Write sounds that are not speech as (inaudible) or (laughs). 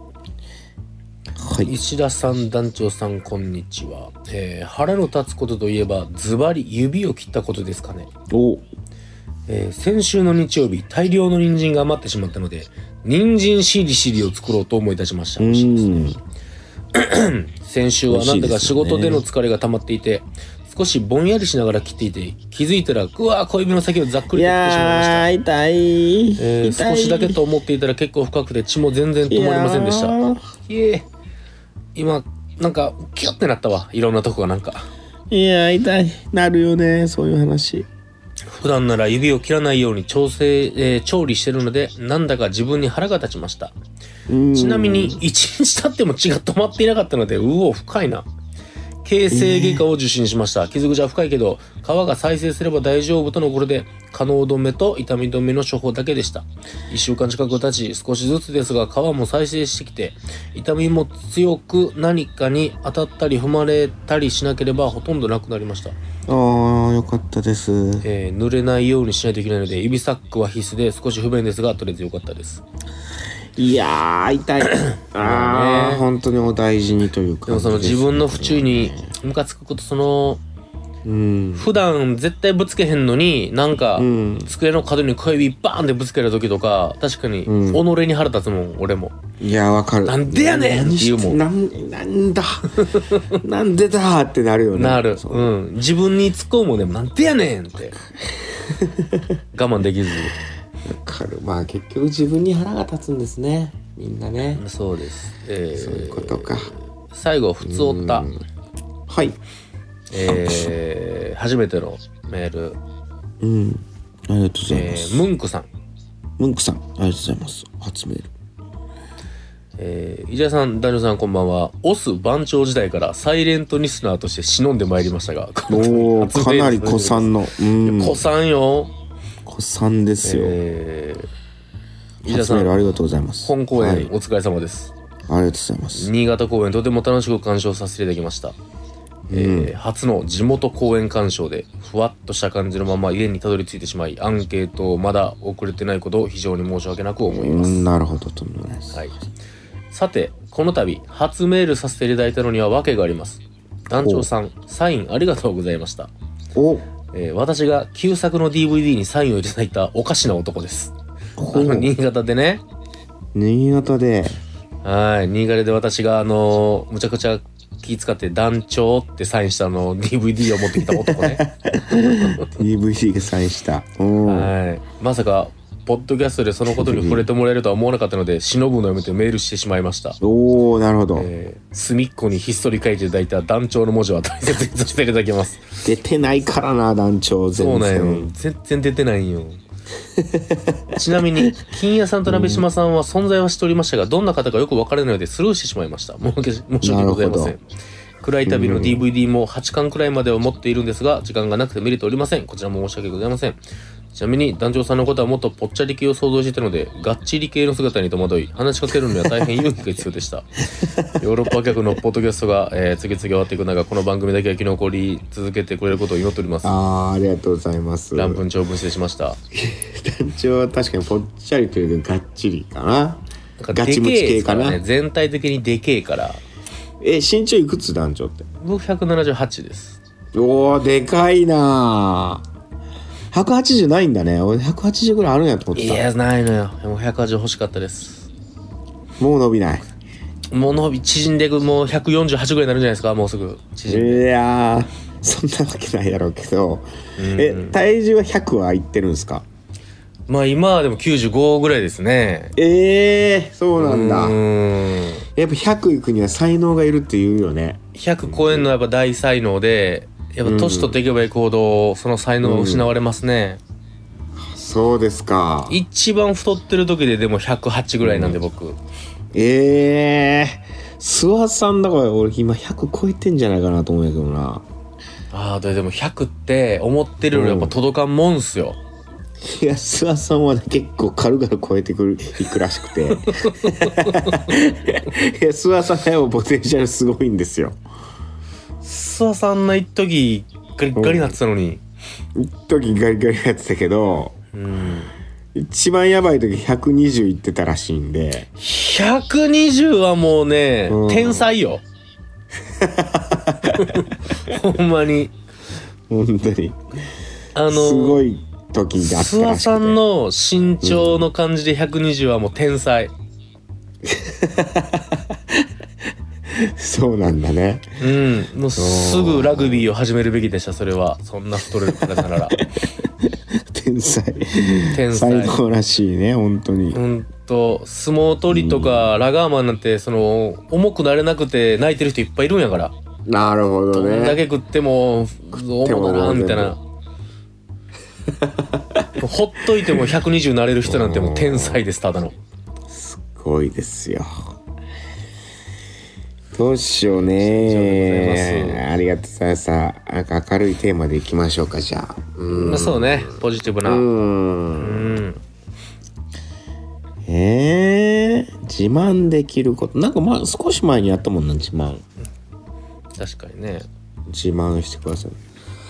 はい石田さん団長さんこんにちは、えー腹の立つことといえばズバリ指を切ったことですかね、おえー先週の日曜日大量の人参が余ってしまったので人参しりしりを作ろうと思い出しました、うん先週はなんだか仕事での疲れが溜まっていて少しぼんやりしながら切っていて気づいたらうわー小指の先をざっくいりと切ってしまいましたやー痛い、えー痛い少しだけと思っていたら結構深くて血も全然止まりませんでしたいやーいえ今なんかキュッてなったわいろんなとこがなんかいやー痛いなるよねそういう話普段なら指を切らないように調整、えー調理してるのでなんだか自分に腹が立ちましたうんちなみに1日経っても血が止まっていなかったのでうお深いな形成外科を受診しました、傷口は深いけど皮が再生すれば大丈夫とのことで可能止めと痛み止めの処方だけでした1週間近く経ち少しずつですが皮も再生してきて痛みも強く何かに当たったり踏まれたりしなければほとんどなくなりましたああよかったですえー濡れないようにしないといけないので指サックは必須で少し不便ですがとりあえず良かったですいやー (clears throat) 痛いああ、本当にお大事にというかでもその自分の不注意にムカつくことそのうん普段絶対ぶつけへんのになんかん机の角に小指バーンってぶつけた時とか確かに己に腹立つもん俺もいやわかるなんでやねん何してって言うもんなんなん (laughs) だなんでだーってなるよねなるそううん自分に突っ込むもんでもなんでやねんって (laughs) 我慢できずわかるまあ結局自分に腹が立つんですねみんなねそうですそういえうーことか最後普通おったはいえー初めてのメールうんありがとうございえます、ームンクさんムンクさんありがとうございます初メールえー、伊沢さん、男女さんこんばんは。オス番長時代からサイレントリスナーとして忍んでまいりましたが、 (laughs) おー初メールかなり古参のうん子さんよ。古参ですよ、えー、伊沢初さメーん、ルあ本りがとうございます公はい、あ演りお疲れ様です。がとうございます新潟公演とても楽しく鑑賞させていただきました、えー初の地元公演鑑賞でふわっとした感じのまま家にたどり着いてしまいアンケートをまだ送れてないことを非常に申し訳なく思います、うんなるほどとんでもないですはい、さてこの度初メールさせていただいたのには訳があります団長さんサインありがとうございました、おえー私が旧作の DVD にサインをいただいたおかしな男ですあほのう新潟でね新潟ではい新潟で私があのーむちゃくちゃ気使って団長ってサインしたあの DVD を持ってきた男ね (laughs) DVD がサインしたうんはいまさかポッドキャストでそのことに触れてもらえるとは思わなかったので忍ぶのやめてメールしてしまいましたおおなるほどえー隅っこにひっそり書いていただいた団長の文字は大切にさせていただきます。出てないからな団長そ全うなん然よ。全然出てないんよ。 (laughs) ちなみに、金谷さんと鍋島さんは存在はしておりましたが、どんな方かよく分からないのでスルーしてしまいました。申し申し訳ございませなるん。暗い旅の DVD も8巻くらいまでは持っているんですが、時間がなくて見れておりません。こちらも申し訳ございません。ちなみに団長さんのことはもっとぽっちゃり系を想像していたので、がっちり系の姿に戸惑い、話しかけるには大変勇気が必要 (laughs) でした。ヨーロッパ客のポッドキャストが、えー次々終わっていく中、この番組だけは生き残り続けてくれることを祈っております。あーありがとうございます乱団文長文失礼しました。長は確かにぽっちゃりというかがっちりかななんガでチけムチえで系すかからなね、全体的にでけえから。え身長いくつ団長って僕178です。おおでかいなー180ないんだね俺180ぐらいあるんやと思っいてたや、ないのよ。もう180欲しかったです。もう伸びないもう伸び縮んでいく、もう148ぐらいになるんじゃないですか、もうすぐ。い縮んで。やーそんなわけないやろうけどえ体重は100はいってるんですかまあ今はでも95ぐらいですね。ええー、そうなうんだーん。やっぱ100いくには才能がいるって言うよね100超えんのはやっぱ大才能で、やっぱ年取っていけばいい行動、その才能は失われますね。そうですか一番太ってる時ででも108ぐらいなんで僕。ええー、諏訪さんだから俺今100超えてんじゃないかなと思うんやけどなああ、ででも100って思ってるよりやっぱ届かんもんすよ。いや諏訪さんはね結構軽々超えてくるいくらしくていや諏訪さんがやっぱポテンシャルすごいんですよ諏訪さんの一時ガリッガリなってたのに。一時ガリガリやってたけどうん。一番やばい時120いってたらしいんで120はもうね、うん天才 (laughs) よ。ほんまに。本当にあの、すごい時があった諏訪らしくてさんの身長の感じで120はもう天才。そうなんだねうん。もうすぐラグビーを始めるべきでした、それは。そんな太れる方なら。天才天才最。高らしいね本当に、うんと、相撲取りとか、ラガーマンなんて、その、重くなれなくて泣いてる人いっぱいいるんやから。なるほどどんだけね食っても、どうもならんみたいな。ほっといても120なれる人なんてもう天才です、ただの。すごいですよどうしよう以上でございねまありがとうございますさあなんか明るいテーマでいきましょうかじゃあうんまあそうね、ポジティブな。ううんん。えー、自慢できることなんか、ま、少し前にやったもんな自慢確かにね。自慢してください